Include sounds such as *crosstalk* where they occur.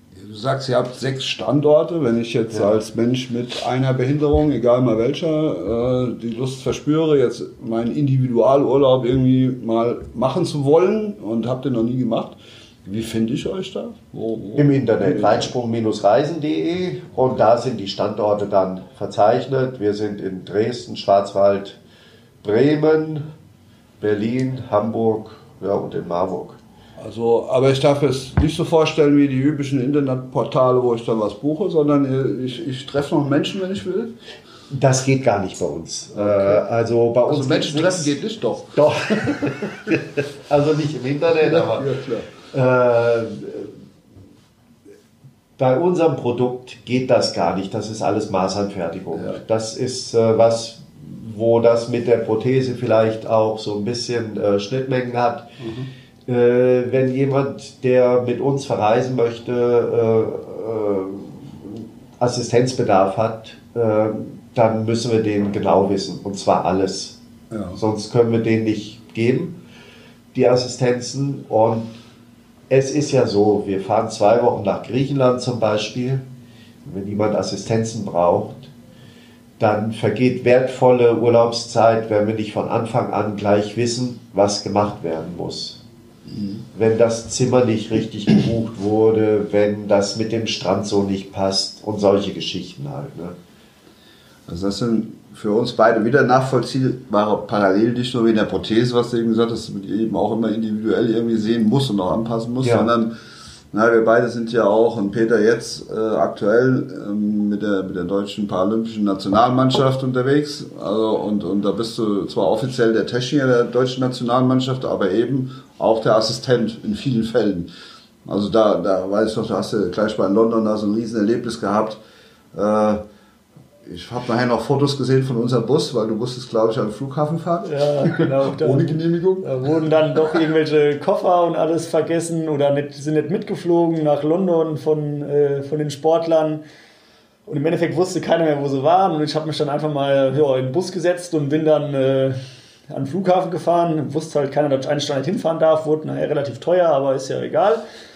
Du sagst, ihr habt sechs Standorte. Wenn ich jetzt ja. als Mensch mit einer Behinderung, egal mal welcher, äh, die Lust verspüre, jetzt meinen Individualurlaub irgendwie mal machen zu wollen und habt ihr noch nie gemacht, wie finde ich euch da? Wo, wo? Im Internet, weitsprung-reisen.de und da sind die Standorte dann verzeichnet. Wir sind in Dresden, Schwarzwald, Bremen, Berlin, Hamburg ja, und in Marburg. Also, aber ich darf es nicht so vorstellen wie die üblichen Internetportale, wo ich dann was buche, sondern ich, ich treffe noch Menschen, wenn ich will. Das geht gar nicht bei uns. Okay. also bei also uns Menschen treffen geht nicht doch. Doch. *laughs* also nicht im Internet, aber ja, äh, bei unserem Produkt geht das gar nicht. Das ist alles Maßanfertigung. Ja. Das ist äh, was, wo das mit der Prothese vielleicht auch so ein bisschen äh, Schnittmengen hat. Mhm äh, wenn jemand, der mit uns verreisen möchte, äh, äh, Assistenzbedarf hat, äh, dann müssen wir den genau wissen. Und zwar alles. Ja. Sonst können wir den nicht geben, die Assistenzen. Und es ist ja so, wir fahren zwei Wochen nach Griechenland zum Beispiel. Wenn jemand Assistenzen braucht, dann vergeht wertvolle Urlaubszeit, wenn wir nicht von Anfang an gleich wissen, was gemacht werden muss wenn das Zimmer nicht richtig gebucht wurde, wenn das mit dem Strand so nicht passt und solche Geschichten halt. Ne? Also das sind für uns beide wieder nachvollziehbare Parallelen, nicht nur wie in der Prothese, was du eben gesagt hast, dass man eben auch immer individuell irgendwie sehen muss und auch anpassen muss, ja. sondern na, wir beide sind ja auch, und Peter jetzt äh, aktuell ähm, mit, der, mit der deutschen paralympischen Nationalmannschaft unterwegs. Also, und, und da bist du zwar offiziell der Techniker der deutschen Nationalmannschaft, aber eben auch der Assistent in vielen Fällen. Also da, da weiß ich noch, da hast du gleich bei London da so ein Riesenerlebnis gehabt. Äh, ich habe nachher noch Fotos gesehen von unserem Bus, weil du musstest, glaube ich, an den Flughafen fahren. Ja, genau. *laughs* Ohne Genehmigung. Da wurden dann doch irgendwelche Koffer und alles vergessen oder nicht, sind nicht mitgeflogen nach London von, äh, von den Sportlern. Und im Endeffekt wusste keiner mehr, wo sie waren. Und ich habe mich dann einfach mal ja, in den Bus gesetzt und bin dann äh, an den Flughafen gefahren. Wusste halt keiner, dass ich eine Stunde hinfahren darf. Wurde nachher relativ teuer, aber ist ja egal.